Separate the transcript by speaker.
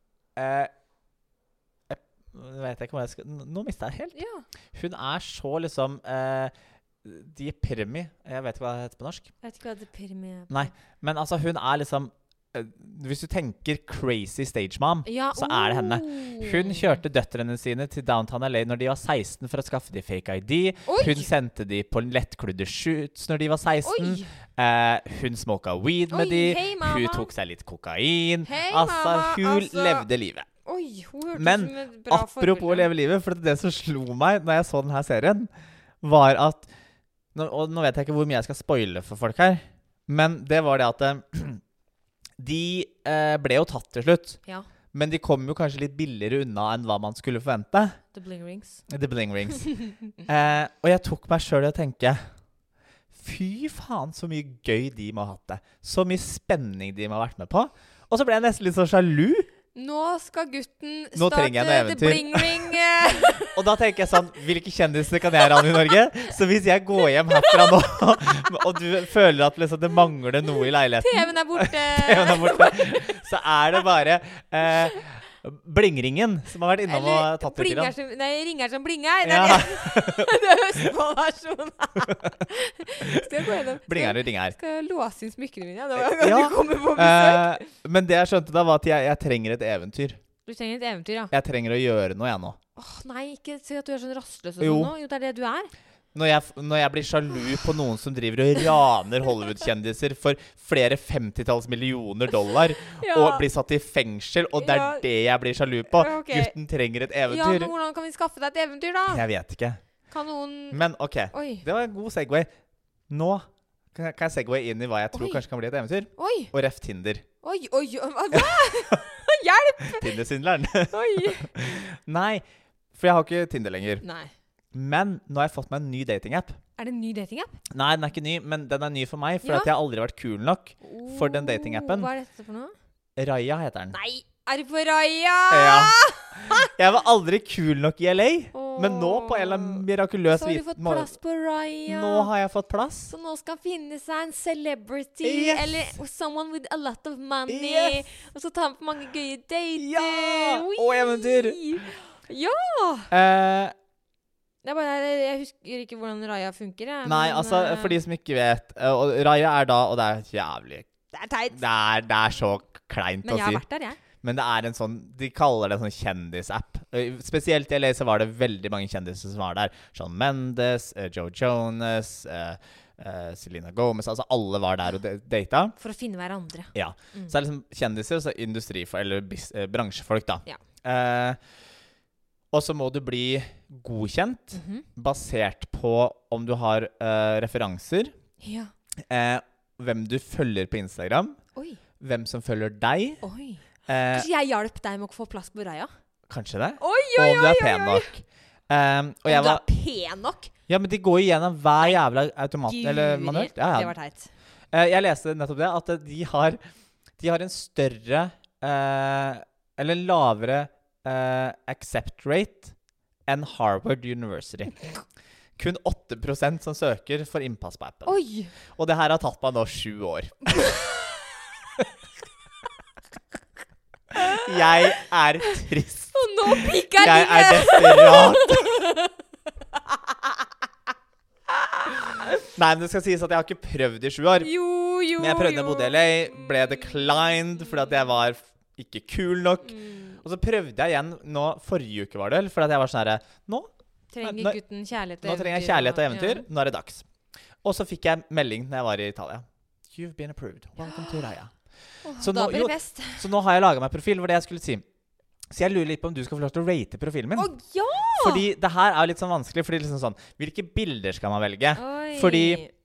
Speaker 1: eh, jeg vet ikke hvor jeg skal Nå mista jeg helt.
Speaker 2: Ja.
Speaker 1: Hun er så liksom eh, De Pirmi Jeg vet ikke hva det heter på norsk.
Speaker 2: Jeg vet ikke hva det pirmi er.
Speaker 1: Nei. Men altså, hun er liksom eh, Hvis du tenker crazy stage mom
Speaker 2: Ja,
Speaker 1: Så er det henne.
Speaker 2: oh.
Speaker 1: Hun kjørte døtrene sine til downtown LA når de var 16 for å skaffe de fake ID.
Speaker 2: Oi!
Speaker 1: Hun sendte de på lettkludde shoots når de var 16.
Speaker 2: Oi!
Speaker 1: Eh, hun smoka weed med
Speaker 2: Oi,
Speaker 1: de.
Speaker 2: hei, mamma.
Speaker 1: hun tok seg litt kokain.
Speaker 2: Hei,
Speaker 1: altså,
Speaker 2: mamma,
Speaker 1: hun
Speaker 2: altså.
Speaker 1: levde livet.
Speaker 2: Oi, hun hørtes
Speaker 1: Men,
Speaker 2: som et bra
Speaker 1: Apropos å
Speaker 2: forbilde.
Speaker 1: leve livet, for det som slo meg når jeg så denne serien, var at nå, Og nå vet jeg ikke hvor mye jeg skal spoile for folk her, men det var det at eh, de eh, ble jo tatt til slutt.
Speaker 2: Ja.
Speaker 1: Men de kom jo kanskje litt billigere unna enn hva man skulle forvente.
Speaker 2: The Bling Rings.
Speaker 1: The Bling Rings. eh, og jeg tok meg sjøl i å tenke Fy faen, så mye gøy de må ha hatt det. Så mye spenning de må ha vært med på. Og så ble jeg nesten litt så sjalu.
Speaker 2: Nå skal gutten
Speaker 1: Nå
Speaker 2: starte
Speaker 1: trenger jeg noe
Speaker 2: The
Speaker 1: eventyr.
Speaker 2: Bling Ring. eh.
Speaker 1: Og da tenker jeg sånn Hvilke kjendiser kan jeg rane i Norge? Så hvis jeg går hjem herfra nå, og du føler at liksom det mangler noe i leiligheten
Speaker 2: TV-en er borte.
Speaker 1: TV-en er borte, Så er det bare eh, Blingringen som har vært innom og tatt litt.
Speaker 2: Blinger
Speaker 1: grann.
Speaker 2: som, nei, ringer som blinger. Det er
Speaker 1: Ja,
Speaker 2: det- det er Østfold-versjonen. Skal jeg gå gjennom? Skal jeg-
Speaker 1: blinger og ringer.
Speaker 2: Skal jeg låse inn smykkene mine? Ja, det var
Speaker 1: Eh, Ja,
Speaker 2: du kommer på besøk.
Speaker 1: Eh, men det jeg skjønte da, var at jeg, jeg trenger et eventyr.
Speaker 2: Du trenger et eventyr, ja.
Speaker 1: Jeg trenger å gjøre noe, jeg nå.
Speaker 2: Åh, nei, ikke si at du er sånn rastløs og
Speaker 1: Jo.
Speaker 2: sånn nå. Jo, det er det du er.
Speaker 1: Når jeg, f- når jeg blir sjalu på noen som driver og raner Hollywood-kjendiser for flere 50-talls millioner dollar,
Speaker 2: Ja.
Speaker 1: og blir satt i fengsel, og det er
Speaker 2: Ja.
Speaker 1: det jeg blir sjalu på.
Speaker 2: Ja, ok.
Speaker 1: Gutten trenger et
Speaker 2: Ja,
Speaker 1: eventyr.
Speaker 2: men hvordan kan vi skaffe deg et eventyr, da?
Speaker 1: Jeg vet ikke.
Speaker 2: Kan noen
Speaker 1: Men OK,
Speaker 2: Oi.
Speaker 1: det var en god Segway. Nå kan jeg- kan jeg Segway inn i hva jeg tror
Speaker 2: Oi.
Speaker 1: kanskje kan bli et eventyr,
Speaker 2: Oi,
Speaker 1: og ref Tinder.
Speaker 2: oi, oi. oi, Hva? Hjelp!
Speaker 1: Tinder-svindleren.
Speaker 2: Oi.
Speaker 1: Nei, for jeg har ikke Tinder lenger.
Speaker 2: Nei.
Speaker 1: Men nå har jeg fått meg en ny datingapp.
Speaker 2: Er det en ny datingapp?
Speaker 1: Nei, den er ikke ny, men den er ny for meg, for
Speaker 2: Ja.
Speaker 1: at jeg har aldri vært kul nok. for den
Speaker 2: Oh,
Speaker 1: datingappen.
Speaker 2: Hva er dette for noe?
Speaker 1: Raja heter den.
Speaker 2: Nei, er det på Raja?
Speaker 1: Jeg var aldri kul nok i LA, men nå på en eller annen
Speaker 2: Åh.
Speaker 1: mirakuløs
Speaker 2: Så har du fått
Speaker 1: viten må-
Speaker 2: plass på Raja.
Speaker 1: Nå har jeg fått plass.
Speaker 2: Så nå skal han finne seg en celebrity
Speaker 1: Yes.
Speaker 2: eller someone with a lot of money.
Speaker 1: Yes.
Speaker 2: Og så ta han på mange gøye dater.
Speaker 1: Ja,
Speaker 2: Oi.
Speaker 1: og eventyr.
Speaker 2: Ja!
Speaker 1: Eh,
Speaker 2: Det er bare, jeg, jeg husker ikke hvordan Raja funker. Jeg,
Speaker 1: nei,
Speaker 2: men,
Speaker 1: altså,
Speaker 2: eh,
Speaker 1: for de som ikke vet eh, og Raja er da Og det er jævlig
Speaker 2: Det er teit.
Speaker 1: Det er, det er så kleint
Speaker 2: Men
Speaker 1: å
Speaker 2: jeg har
Speaker 1: si.
Speaker 2: vært der, jeg.
Speaker 1: Men det er en sånn De kaller det en sånn kjendisapp. Eh, Spesielt i LA så var det veldig mange kjendiser som var der. Sean Mendes, eh, Joe Jonas, eh, eh, Selena Gomez Altså alle var der og de- data.
Speaker 2: For å finne hverandre.
Speaker 1: Ja.
Speaker 2: Mm.
Speaker 1: Så det er liksom kjendiser, så industrifolk, eller bis, eh, bransjefolk, da.
Speaker 2: Ja.
Speaker 1: Eh, og så må du bli godkjent
Speaker 2: Mhm.
Speaker 1: basert på om du har eh, referanser,
Speaker 2: Ja.
Speaker 1: eh, hvem du følger på Instagram,
Speaker 2: Oi.
Speaker 1: hvem som følger deg.
Speaker 2: Oi.
Speaker 1: Eh,
Speaker 2: Kanskje jeg hjalp deg med å få plass på Raja?
Speaker 1: kanskje det?
Speaker 2: Oi,
Speaker 1: Og
Speaker 2: oi,
Speaker 1: om du
Speaker 2: oi,
Speaker 1: er
Speaker 2: oi,
Speaker 1: pen
Speaker 2: oi.
Speaker 1: nok. Um, og jeg
Speaker 2: Om du
Speaker 1: var,
Speaker 2: er pen nok?
Speaker 1: ja, men de går jo gjennom hver jævla automat eller
Speaker 2: Guri,
Speaker 1: manuelt. Ja,
Speaker 2: Det
Speaker 1: ja.
Speaker 2: var teit.
Speaker 1: Eh, jeg leste nettopp det, at eh, de har, de har en større eh, Eller en lavere eh, accept rate enn Harvard University. Kun 8 som søker for innpass på appen.
Speaker 2: Oi!
Speaker 1: Og det her har tatt meg nå sju år. jeg er trist.
Speaker 2: Og nå piker
Speaker 1: Jeg er
Speaker 2: livet!
Speaker 1: desperat. Nei, men det skal sies at jeg har ikke prøvd i sju år.
Speaker 2: Jo, jo,
Speaker 1: Men jeg prøvde
Speaker 2: jo.
Speaker 1: å bodde i LA, ble declined fordi at jeg var f- ikke kul nok.
Speaker 2: Mm.
Speaker 1: Og så prøvde jeg igjen nå forrige uke, var det vel, fordi at jeg var sånn herre nå,
Speaker 2: Trenger
Speaker 1: Nå-
Speaker 2: gutten kjærlighet og
Speaker 1: nå trenger jeg
Speaker 2: eventyr,
Speaker 1: kjærlighet og eventyr. Nå er det dags. Og så fikk jeg melding når jeg var i Italia. You've been approved. Welcome to Raya.
Speaker 2: Ja. Åh,
Speaker 1: Så
Speaker 2: da
Speaker 1: nå-
Speaker 2: blir
Speaker 1: jo-
Speaker 2: det best.
Speaker 1: Så nå har jeg laga meg profil, var det jeg skulle si. Så jeg lurer litt på om du skal få lov til å rate profilen min.
Speaker 2: Å ja!
Speaker 1: Fordi det her er jo litt sånn vanskelig. Fordi liksom sånn, Hvilke bilder skal man velge?
Speaker 2: Oi.
Speaker 1: fordi,
Speaker 2: Nå